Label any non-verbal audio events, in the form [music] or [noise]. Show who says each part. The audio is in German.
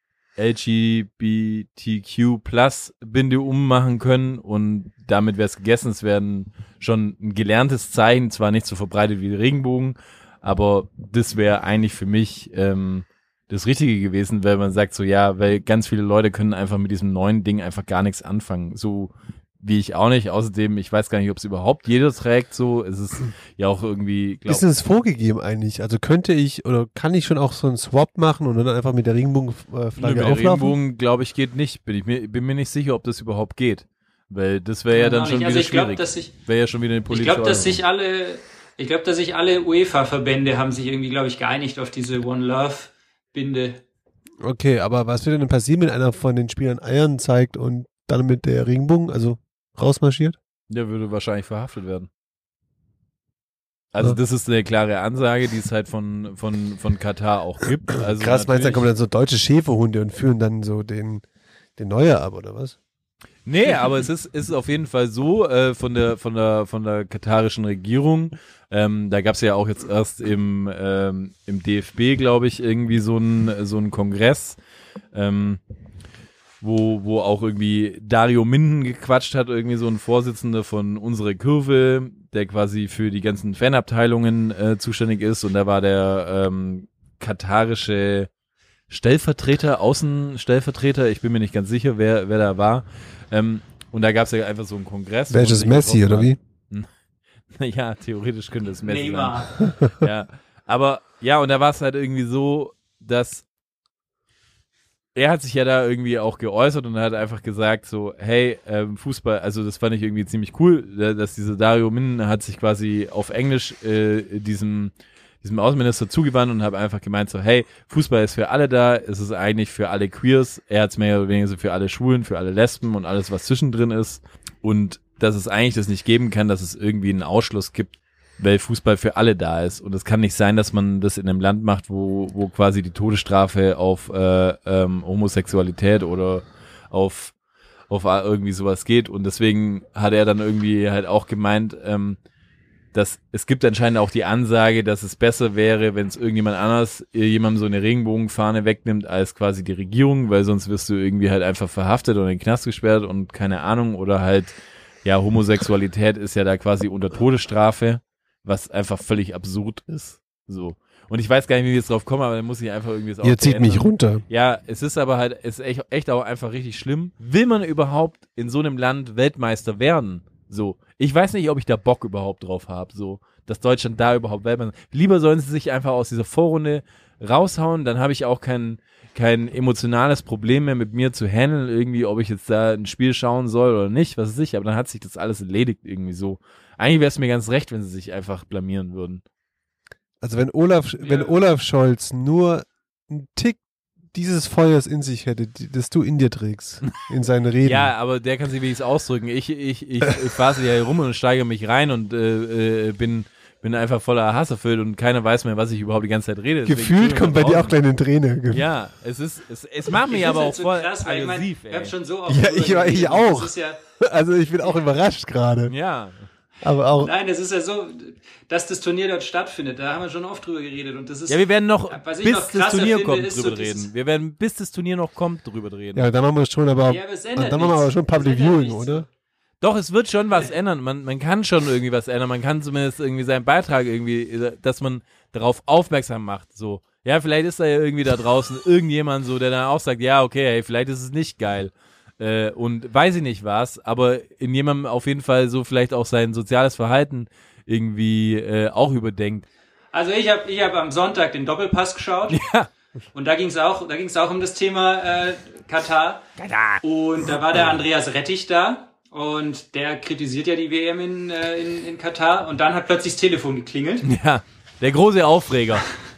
Speaker 1: LGBTQ Plus Binde ummachen können und damit wäre es gegessen. Es wäre schon ein gelerntes Zeichen, zwar nicht so verbreitet wie Regenbogen, aber das wäre eigentlich für mich ähm, das Richtige gewesen, weil man sagt so, ja, weil ganz viele Leute können einfach mit diesem neuen Ding einfach gar nichts anfangen. So wie ich auch nicht. Außerdem, ich weiß gar nicht, ob es überhaupt jeder trägt so. Es ist ja auch irgendwie, glaub,
Speaker 2: Ist es vorgegeben eigentlich? Also könnte ich oder kann ich schon auch so einen Swap machen und dann einfach mit der Regenbogenflagge
Speaker 1: mit der
Speaker 2: auflaufen?
Speaker 1: Regenbogen, glaube ich, geht nicht. Bin ich mir, bin mir nicht sicher, ob das überhaupt geht. Weil das wäre ja dann schon
Speaker 3: nicht. Also
Speaker 1: wieder
Speaker 3: ich glaub,
Speaker 1: schwierig.
Speaker 3: dass sich-
Speaker 1: Wäre ja schon wieder eine
Speaker 3: Ich
Speaker 1: politische
Speaker 3: glaube, dass sich alle, ich glaube, dass sich alle UEFA-Verbände haben sich irgendwie, glaube ich, geeinigt auf diese One Love Binde.
Speaker 2: Okay, aber was wird denn passieren, wenn einer von den Spielern Eiern zeigt und dann mit der Regenbogen, also rausmarschiert?
Speaker 1: Der würde wahrscheinlich verhaftet werden. Also
Speaker 2: Ja.
Speaker 1: das ist eine klare Ansage, die es halt von, von, von Katar auch gibt. [clears throat] Also
Speaker 2: Krass, meinst du, da kommen dann so deutsche Schäferhunde und führen dann so den, den Neuer ab, oder was?
Speaker 1: Nee, aber es ist, ist auf jeden Fall so äh, von der von der von der katarischen Regierung. Ähm, da gab es ja auch jetzt erst im ähm, im DFB, glaube ich, irgendwie so ein so Kongress, ähm, wo wo auch irgendwie Dario Minden gequatscht hat, irgendwie so ein Vorsitzender von unsere Kurve, der quasi für die ganzen Fanabteilungen äh, zuständig ist und da war der ähm, katarische Stellvertreter, Außenstellvertreter, ich bin mir nicht ganz sicher, wer, wer da war. Ähm, und da gab es ja einfach so einen Kongress.
Speaker 2: Welches Messi, oder wie? [laughs]
Speaker 1: hat. Ja, theoretisch könnte es Messi
Speaker 3: Neymar.
Speaker 1: sein. [laughs] Ja, aber ja, und da war es halt irgendwie so, dass er hat sich ja da irgendwie auch geäußert und hat einfach gesagt so, hey, ähm, Fußball, also das fand ich irgendwie ziemlich cool, da- dass dieser Dario Min hat sich quasi auf Englisch äh, diesem diesem Außenminister zugewandt und habe einfach gemeint so, hey, Fußball ist für alle da, es ist eigentlich für alle Queers, er hat es mehr oder weniger so für alle Schwulen, für alle Lesben und alles, was zwischendrin ist. Und dass es eigentlich das nicht geben kann, dass es irgendwie einen Ausschluss gibt, weil Fußball für alle da ist. Und es kann nicht sein, dass man das in einem Land macht, wo, wo quasi die Todesstrafe auf äh, ähm, Homosexualität oder auf auf irgendwie sowas geht. Und deswegen hat er dann irgendwie halt auch gemeint, ähm, dass es gibt anscheinend auch die Ansage, dass es besser wäre, wenn es irgendjemand anders äh, jemandem so eine Regenbogenfahne wegnimmt als quasi die Regierung, weil sonst wirst du irgendwie halt einfach verhaftet oder in den Knast gesperrt und keine Ahnung. Oder halt ja Homosexualität ist ja da quasi unter Todesstrafe, was einfach völlig absurd ist. So und ich weiß gar nicht, wie wir jetzt drauf kommen, aber dann muss ich einfach irgendwie das auch
Speaker 2: Ihr zieht mich runter.
Speaker 1: Ja, es ist aber halt, es ist echt, echt auch einfach richtig schlimm. Will man überhaupt in so einem Land Weltmeister werden? So, ich weiß nicht, ob ich da Bock überhaupt drauf habe, so, dass Deutschland da überhaupt Weltmeister. Lieber sollen sie sich einfach aus dieser Vorrunde raushauen, dann habe ich auch kein kein emotionales Problem mehr mit mir zu handeln, irgendwie, ob ich jetzt da ein Spiel schauen soll oder nicht, was weiß ich, aber dann hat sich das alles erledigt irgendwie so. Eigentlich wäre es mir ganz recht, wenn sie sich einfach blamieren würden.
Speaker 2: Also wenn Olaf, wenn Olaf Scholz nur einen Tick dieses Feuers in sich hätte, das du in dir trägst, in seinen [laughs] Reden.
Speaker 1: Ja, aber der kann sich wenigstens ausdrücken. Ich, ich, ich, ich fahre hier rum und steige mich rein und äh, äh, bin, bin einfach voller Hass erfüllt und keiner weiß mehr, was ich überhaupt die ganze Zeit rede.
Speaker 2: Gefühlt kommt bei dir auch gleine Träne.
Speaker 1: Ja, es ist, es, es macht mich
Speaker 3: Ich
Speaker 1: aber auch
Speaker 3: find's
Speaker 1: voll
Speaker 3: so krass, weil ich mein,
Speaker 1: aggressiv,
Speaker 3: wir haben
Speaker 1: ey.
Speaker 3: schon so oft
Speaker 2: Ja, ich- ich
Speaker 3: geredet.
Speaker 2: auch.
Speaker 3: Ja, [laughs]
Speaker 2: Also ich bin auch überrascht gerade.
Speaker 1: Ja,
Speaker 2: Aber auch,
Speaker 3: nein, das ist ja so, dass das Turnier dort stattfindet. Da haben wir schon oft drüber geredet und das ist
Speaker 1: ja, wir werden noch,
Speaker 3: ich
Speaker 1: bis
Speaker 3: noch
Speaker 1: das Turnier
Speaker 3: finde,
Speaker 1: kommt, drüber
Speaker 3: so
Speaker 1: reden. Wir werden, bis das Turnier noch kommt, drüber reden.
Speaker 2: ja, dann machen wir schon aber,
Speaker 3: Ja, aber es ändert
Speaker 2: dann machen wir aber schon Public
Speaker 3: Es
Speaker 2: Viewing,
Speaker 3: nichts.
Speaker 2: oder?
Speaker 1: Doch, es wird schon was ändern. Man, man kann schon irgendwie was ändern. Man kann zumindest irgendwie seinen Beitrag irgendwie, dass man darauf aufmerksam macht. So, ja, vielleicht ist da ja irgendwie da draußen irgendjemand so, der dann auch sagt, ja, okay, hey, vielleicht ist es nicht geil. Äh, und weiß ich nicht was, aber in jemandem auf jeden Fall so vielleicht auch sein soziales Verhalten irgendwie äh, auch überdenkt.
Speaker 3: Also ich habe ich hab am Sonntag den Doppelpass geschaut. [laughs]
Speaker 1: Ja.
Speaker 3: Und da ging es auch, da ging's auch um das Thema äh, Katar. Und da war der Andreas Rettich da. Und der kritisiert ja die WM in, äh, in, in Katar. Und dann hat plötzlich das Telefon geklingelt. [laughs]
Speaker 1: Ja, der große Aufreger.